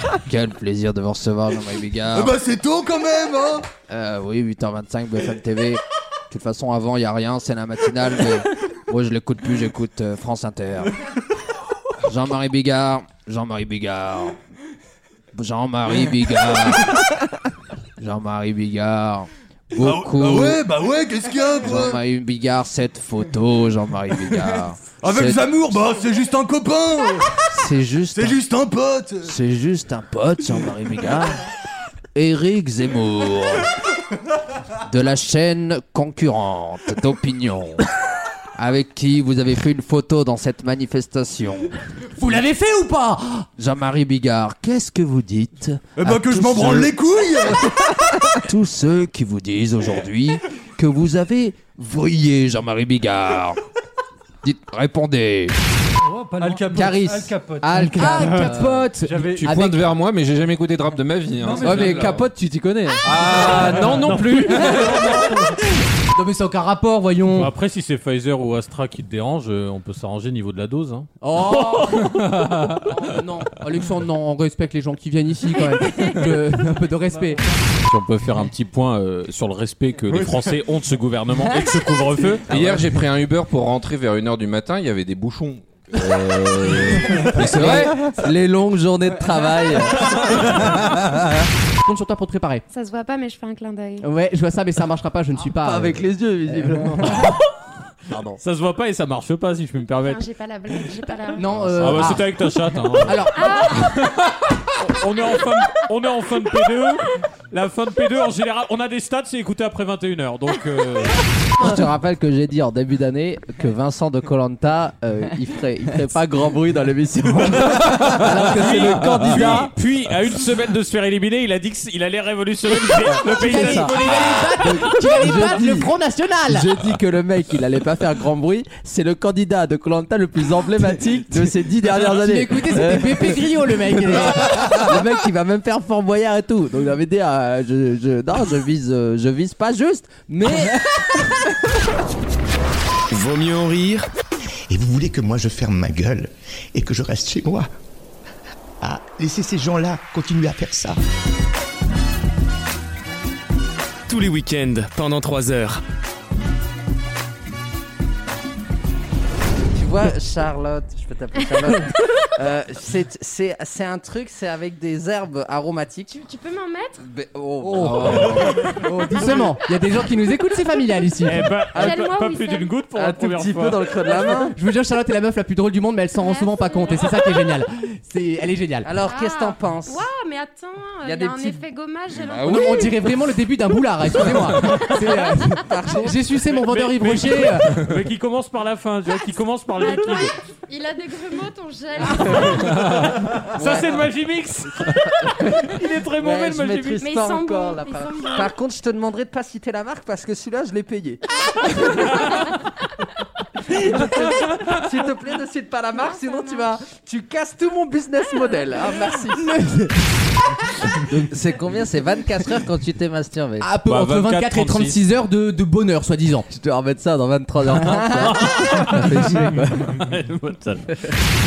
Quel plaisir de vous recevoir Jean-Marie Bigard. Eh ben c'est tôt quand même hein Euh, oui, 8h25 BFM TV. De toute façon, avant, il n'y a rien, c'est la matinale. Mais moi, je l'écoute plus, j'écoute euh, France Inter. Jean-Marie Bigard, Jean-Marie Bigard, Jean-Marie Bigard, Jean-Marie Bigard. Beaucoup. bah ouais, bah ouais, qu'est-ce qu'il y a, quoi Jean-Marie Bigard, cette photo, Jean-Marie Bigard. Avec Cette- Zamour, bah c'est juste un copain C'est juste. C'est juste un pote C'est juste un pote, Jean-Marie Bigard. Éric Zemmour. De la chaîne concurrente d'opinion. Avec qui vous avez fait une photo dans cette manifestation. vous l'avez fait ou pas Jean-Marie Bigard, qu'est-ce que vous dites Eh à ben que je tous m'en branle ceux- les couilles Tous ceux qui vous disent aujourd'hui que vous avez vrillé Jean-Marie Bigard. Dites, répondez. Al Capote. Caris. Oh, Al Capote. Al Ah, Capote. J'avais- Tu pointes vers moi, mais j'ai jamais écouté de rap de ma vie. hein, Ouais, mais celle-là. Capote, tu t'y connais. Ah non, non plus Non, mais c'est aucun rapport, voyons. Bon, Bah. après, si c'est Pfizer ou Astra qui te dérange, euh, on peut s'arranger au niveau de la dose. hein. Oh Non, Alexandre, non, on respecte les gens qui viennent ici quand même. Je- un peu de respect. Si on peut faire un petit point euh, sur le respect que les Français ont de ce gouvernement et de ce couvre-feu. Hier, j'ai pris un Uber pour rentrer vers 1h du matin, il y avait des bouchons. Euh, mais c'est vrai Les longues journées de travail. Je compte sur toi pour te préparer. Ça se voit pas, mais je fais un clin d'œil. Ouais, je vois ça, mais ça marchera pas, je ne suis pas. euh, les yeux, visiblement. Ça se voit pas et ça marche pas, si je peux me Enfin, permettre. j'ai pas la blague, j'ai pas la. Non, euh, ah bah, ah. c'était avec ta chatte. hein. Alors, On est en fin de, on est en fin de P2. La fin de P2 en général, on a des stats, c'est écouté après 21h. Donc euh, Je te rappelle que j'ai dit en début d'année que Vincent de Colanta, euh, il ferait, il ferait pas grand bruit dans l'émission. Alors que c'est le candidat. puis, puis, à une semaine de se faire éliminer, il a dit qu'il allait révolutionner le, le pays de la tu vas les battre dis- le Front National J'ai dit que le mec, il allait pas faire grand bruit. C'est le candidat de Colanta le plus emblématique de ces dix dernières Tu l'as années. écouté, Euh, c'était Pépé Griot le mec. le mec, il va même faire Fort Boyard et tout. Donc j'avais dit, euh, je, je- non, je vise, euh, je vise pas juste, mais Vaut mieux en rire Et vous voulez que moi je ferme ma gueule et que je reste chez moi Ah, laissez ces gens-là continuer à faire ça. tous les week-ends pendant 3 heures. Si vois, Charlotte, je peux t'appeler Charlotte. Euh, c'est- c'est c'est un truc, c'est avec des herbes aromatiques. Tu peux m'en mettre Mais- oh. Oh. Oh, doucement, il y a des gens qui nous écoutent, c'est familial ici. Eh ben, un Quel peu- mois, pas plus Wissem d'une goutte pour Un la tout première petit fois. peu dans le creux de la main. Je vous jure, Charlotte est la meuf la plus drôle du monde, mais elle s'en rend souvent pas compte, et c'est ça qui est génial. C'est, elle est géniale. Alors, qu'est-ce que t'en penses Ah. Waouh, mais attends, il y a, des un petits- Bah effet gommage. j'ai Ah Non, l'impression. On dirait vraiment le début d'un boulard, excusez-moi. C'est, euh, j'ai- J'ai sucé mon vendeur Yves mais- Rocher. euh, Mais qui commence par la fin, tu vois, qui commence par le liquide. Ah, Il a des grumeaux, ton gel. Ah, Ça, c'est le Magimix Il est très mauvais, Ouais, le je maîtrise Magimix pas encore là, par... par contre, je te demanderai de pas citer la marque parce que celui-là, je l'ai payé. S'il te plaît, ne cite pas la marque, sinon tu vas, tu casses tout mon business model. Ah, merci. Donc, C'est combien C'est 24 heures quand tu t'es masturbé. un Ah, peu entre 24, et 36 heures de, de bonheur, soi-disant. Tu dois remettre ça dans 23h30.